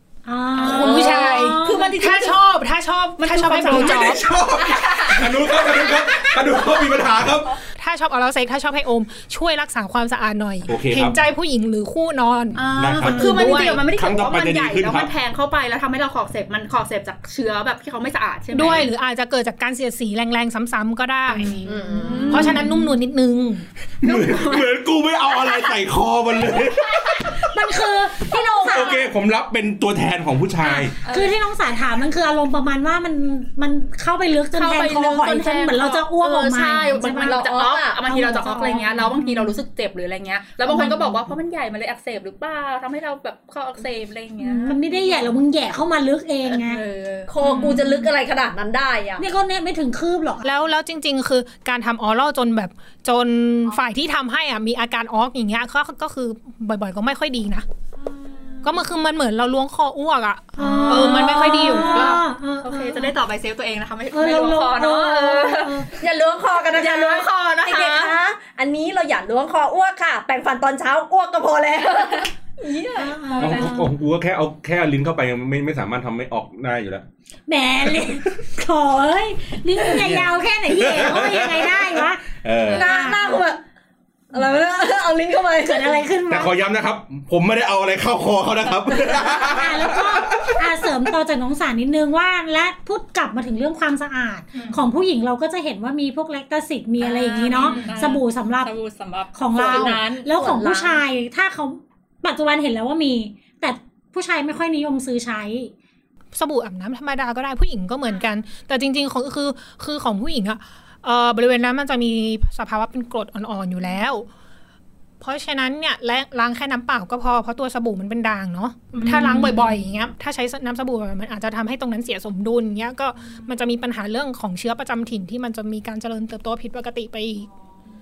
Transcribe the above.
อ่า คุณผู้ชาย คือมันจริงๆ ถ้าชอบถ้าชอบถ้าชอบให้บริจอบ ชอบอนุครับอนุครับอนุครับมีปัญหาครับ ถ้าชอบเอาเราเซ็กถ้าชอบให้อม ช่วยรักษาความสะอาดหน่อย โอเคครับ เห็นใจผู้หญิงหรือคู่นอน อ่า ได้ครับ คือมันจริงๆมันไม่ได้เกี่ยวกับครั้งต่อว่าไป มัน จะดีใหญ่ ขึ้น แล้ว ครั มั บ นแทงเข้าไปแล้วทำให้เราคออักเสบมันคออักเสบจากเชื้อแบบที่เขาไม่สะอาดใช่ไหม ด้วยหรืออาจจะเกิดจากการเสียดสีแรงๆ ซ้ำๆก็ได้ อืม เพราะฉะนั้นนุ่มนวลนิดนึง เหมือนเหมือนกูไม่เอาอะไรใส่คอมันเลย มันคือที่น้องสา โอเค ผมรับเป็นตัวแทนของผู้ชาย คือที่น้องสาถามมันคืออารมณ์ประมาณว่ามันมันเข้าไปลึกจนแทงคอหอยจนเหมือนเราจะอ้วกออกมา ใช่มันมันจะออกบางทีเราจะออกอะไรเงี้ย แล้วบางทีเรารู้สึกเจ็บหรืออะไรเงี้ย แล้วบางคนก็บอกว่าเพราะมันใหญ่ มันเลยอักเสบหรือเปล่าทำให้เราแบบข้ออักเสบอะไรเงี้ย มันไม่ได้ใหญ่หรอกมึงแหย่เข้ามาลึกเองไง เออ คอกูจะลึกอะไรขนาดนั้นได้อะ เนี่ยก็เนี่ยไม่ถึงคืบหรอก แล้วแล้วจริง ๆ คือการทำออรัลจนแบบจนฝ่ายที่ทำให้อ่ะมีอาการออกอย่างเงี้ยก็ก็คือบ่อยๆ ก็ไม่ค่อยดีนะ ก็มันคือมันเหมือนเราล้วงคออ้วกอ่ะ เออมันไม่ค่อยดีอยู่แล้ว โอเค จะได้ต่อไปเซฟตัวเองนะคะ ไม่ เออ ไม่ เรา ล้วงคอ เอ เนาะเอ อ อ อย่าล้วงคอกันนะ อย่าล้วงคอนะ เด็ คะ กๆคะอันนี้เราอย่าล้วงคออ้วกค่ะ แปรงฟันตอนเช้าอ้วกก็พอแล้ว ของของกูก็แค่เอาแค่เอาลิ้นเข้าไปไม่ไม่สามารถทำไม่ออกได้อยู่แล้ว แหมลิ้นขอเอ้ยลิ้นจะยาวแค่ไหนแหย่เข้าไปยังไงได้วะ เออ หน้าหน้ากูแบบอะไรวะเนี่ยเอาลิ้นเข้าไป เกิดอะไรขึ้น แต่ มา ขอย้ำนะครับ ผมไม่ได้เอาอะไรเข้าคอเขานะครับ อ่ะแล้วก็อ่ะเสริมต่อจากน้องสารนิดนึงว่าและพูดกลับมาถึงเรื่องความสะอาด ของผู้หญิงเราก็จะเห็นว่ามีพวกแลคตาซิดมีอะไรอย่างนี้เนาะสบู่สำหรับ สบู่สำหรับ ของเรา ส่วนนั้น แล้วของ ส่วนเรา ผู้ชายถ้าเขาปัจจุบันเห็นแล้วว่ามี แต่ผู้ชายไม่ค่อยนิยมซื้อใช้ สบู่อาบน้ำธรรมดาก็ได้ผู้หญิงก็เหมือนกัน แต่จริงๆของคือคือของผู้หญิงอะเอ่อบริเวณนั้นมันจะมีสภาวะเป็นกรดอ่อนๆอยู่แล้ว เพราะฉะนั้นเนี่ยและล้างแค่น้ำเปล่าก็พอเพราะตัวสบู่มันเป็นด่างเนาะถ้าล้างบ่อยๆอย่างเงี้ยถ้าใช้น้ำสบู่มันอาจจะทำให้ตรงนั้นเสียสมดุลเงี้ยก็มันจะมีปัญหาเรื่องของเชื้อประจำถิ่นที่มันจะมีการเจริญเติบโตผิดปกติไปอีก